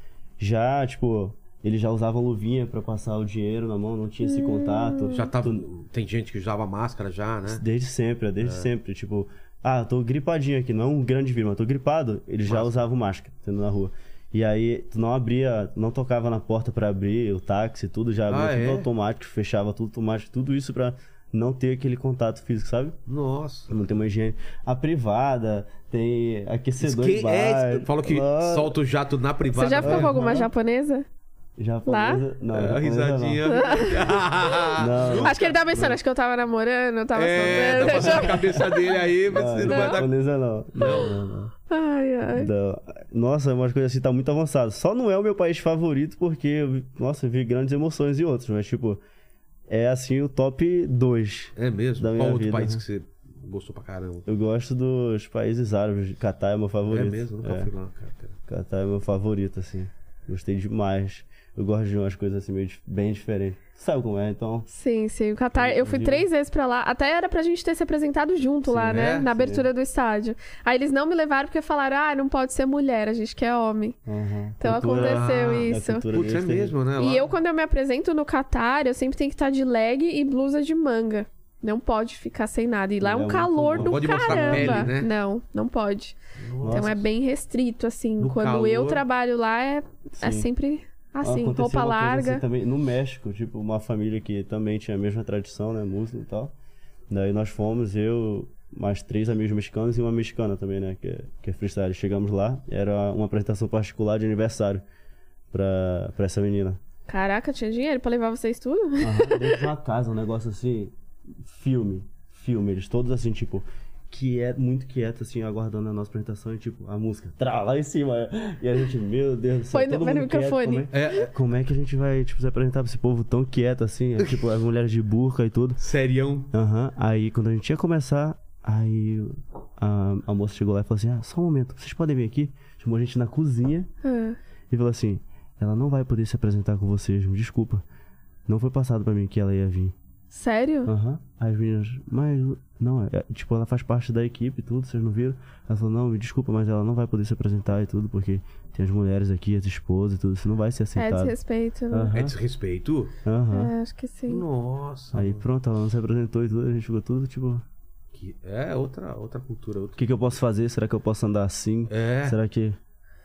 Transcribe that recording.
já, tipo, eles já usavam luvinha pra passar o dinheiro na mão, não tinha Hum. esse contato. Já tava. Tem gente que usava máscara já, né? Desde sempre, desde sempre. Tipo, ah, tô gripadinho aqui, não um grande vírus, mas tô gripado. Eles já usavam máscara, tendo na rua. E aí, tu não abria, não tocava na porta pra abrir o táxi, tudo já abria Ah, tudo é? automático, fechava tudo automático, tudo isso pra não ter aquele contato físico, sabe? Nossa. Não tem uma higiene. A privada, tem aquecedor Esque- embaixo. é, falou que lá- solta o jato na privada. Você já ficou com alguma Aham. japonesa? Japonesa. Não, É, japonesa risadinha. Não. não. Acho que ele tava pensando, acho que eu tava namorando, eu tava É, tá solteira. passando a cabeça dele aí, mas você não, vai dar. japonesa não. Não, não, não. Ai, ai. Da- Nossa, umas coisas assim, tá muito avançado. Só não é o meu país favorito porque, eu vi- nossa, eu vi grandes emoções em outros, mas tipo, é assim o top 2. É mesmo? Da minha Qual outro vida, país né? que você gostou pra caramba? Eu gosto dos países árabes, Catar é meu favorito. É mesmo? Nunca É, fui lá, cara. cara. Catar é meu favorito, assim. Gostei demais. Eu gosto de umas coisas assim meio dif- bem diferentes. Sabe como é, então? Sim, sim. O Qatar, eu fui Viu? três vezes pra lá. Até era pra gente ter se apresentado junto lá, né? é, Na abertura do estádio. Aí eles não me levaram porque falaram, ah, não pode ser mulher, a gente quer homem. Uhum. Então Cultura- aconteceu Ah, é isso. Putz, é mesmo, né? Lá. E eu, quando eu me apresento no Qatar, eu sempre tenho que estar de leg e blusa de manga. Não pode ficar sem nada. E lá é É um muito calor bom. do Pode mostrar caramba. pele, né? Não, não pode. Então é bem restrito, assim. No quando eu calor- trabalho lá, é, é Sim. Ah, sempre assim, Aconteceu roupa uma coisa larga. assim também, no México, tipo, uma família que também tinha a mesma tradição, né? Música e tal. Daí nós fomos, eu, mais três amigos mexicanos e uma mexicana também, né? Que, é- que é freestyle. Chegamos lá, era uma apresentação particular de aniversário pra, pra essa menina. Caraca, tinha dinheiro pra levar vocês tudo? Aham, dentro de uma casa, um negócio assim, filme, filme. Eles todos assim, tipo, quieto, muito quieto, assim, aguardando a nossa apresentação e, tipo, a música, tra, lá em cima. E a gente, meu Deus do céu, Foi no- todo foi no mundo quieto, microfone. como é- Como é que a gente vai, tipo, se apresentar pra esse povo tão quieto, assim? é, tipo, as mulheres de burca e tudo. Serião. Aham, aí quando a gente ia começar, aí a, a moça chegou lá e falou assim, ah, só um momento, vocês podem vir aqui? Chamou a gente na cozinha Ah. e falou assim, ela não vai poder se apresentar com vocês, me desculpa. Não foi passado pra mim que ela ia vir. Sério? Aham. Aí as meninas, mas não, é, tipo, ela faz parte da equipe e tudo, vocês não viram? Ela falou, não, me desculpa, mas ela não vai poder se apresentar e tudo, porque tem as mulheres aqui, as esposas e tudo, isso não vai É ser aceitado. desrespeito, né? Aham, É desrespeito? aham. É, acho que sim. Nossa. Aí pronto, ela não se apresentou e tudo, a gente ficou tudo, tipo, que- É outra, outra cultura. o Outra... que, que eu posso fazer? Será que eu posso andar assim? É. Será que.